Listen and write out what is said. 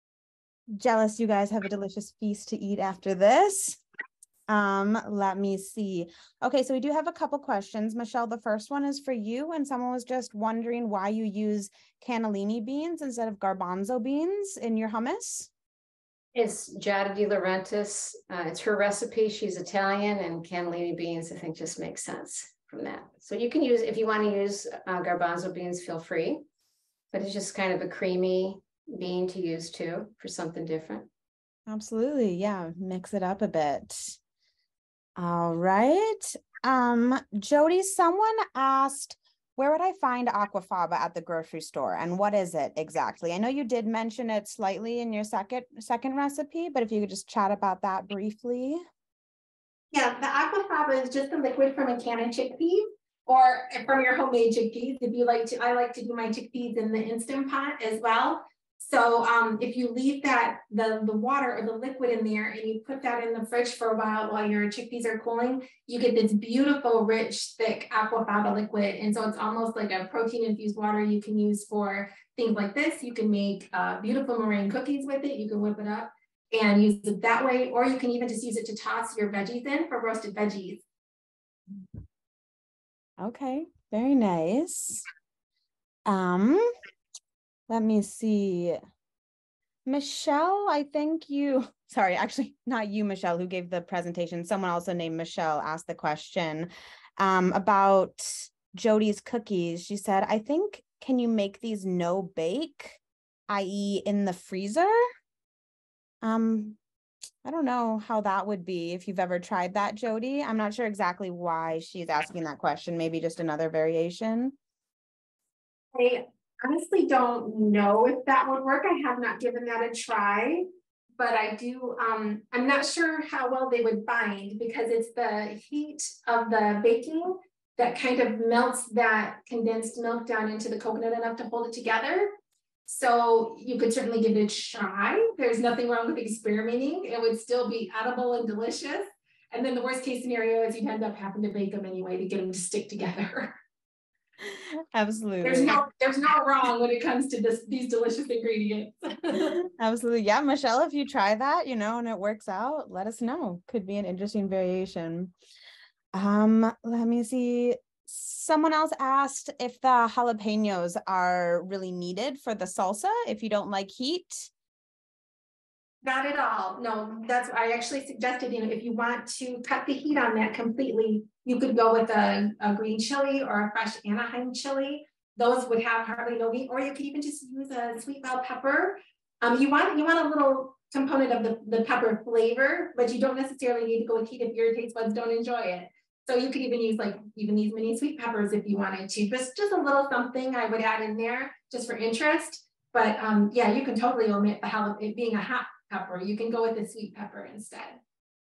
jealous you guys have a delicious feast to eat after this. Um, let me see. Okay, so we do have a couple questions. Michelle, the first one is for you, and someone was just wondering why you use cannellini beans instead of garbanzo beans in your hummus. It's Giada De Laurentiis. Uh, it's her recipe. She's Italian, and cannellini beans, I think, just makes sense from that. So you can use, if you want to use uh, garbanzo beans, feel free. But it's just kind of a creamy, bean to use too for something different. Absolutely. Yeah. Mix it up a bit. All right. Um, Jody, someone asked, where would I find aquafaba at the grocery store and what is it exactly? I know you did mention it slightly in your second second recipe, but if you could just chat about that briefly. Yeah, the aquafaba is just a liquid from a can of chickpeas or from your homemade chickpeas. If you like to, I like to do my chickpeas in the Instant Pot as well. So um, if you leave that, the, the water or the liquid in there and you put that in the fridge for a while while your chickpeas are cooling, you get this beautiful, rich, thick aquafaba liquid. And so it's almost like a protein infused water you can use for things like this. You can make uh, beautiful meringue cookies with it. You can whip it up and use it that way, or you can even just use it to toss your veggies in for roasted veggies. Okay, very nice. Um, let me see. Michelle, I think you, sorry, actually not you, Michelle, who gave the presentation. Someone also named Michelle asked the question um, about Jody's cookies. She said, I think, can you make these no bake, i.e. in the freezer? Um, I don't know how that would be if you've ever tried that, Jody. I'm not sure exactly why she's asking that question. Maybe just another variation. I honestly don't know if that would work. I have not given that a try, but I do, um, I'm not sure how well they would bind because it's the heat of the baking that kind of melts that condensed milk down into the coconut enough to hold it together. So you could certainly give it a try. There's nothing wrong with experimenting. It would still be edible and delicious. And then the worst case scenario is you'd end up having to bake them anyway to get them to stick together. Absolutely. There's no there's no wrong when it comes to this these delicious ingredients. Absolutely. Yeah, Michelle, if you try that, you know, and it works out, let us know. Could be an interesting variation. Um, let me see someone else asked if the jalapenos are really needed for the salsa if you don't like heat. Not at all. No, that's I actually suggested, you know, if you want to cut the heat on that completely, you could go with a, a green chili or a fresh Anaheim chili. Those would have hardly no heat, or you could even just use a sweet bell pepper. Um, you want you want a little component of the, the pepper flavor, but you don't necessarily need to go with heat if your taste buds don't enjoy it. So you could even use like even these mini sweet peppers if you wanted to. Just just a little something I would add in there just for interest. But um, yeah, you can totally omit the jalapeno it being a hot pepper. You can go with the sweet pepper instead.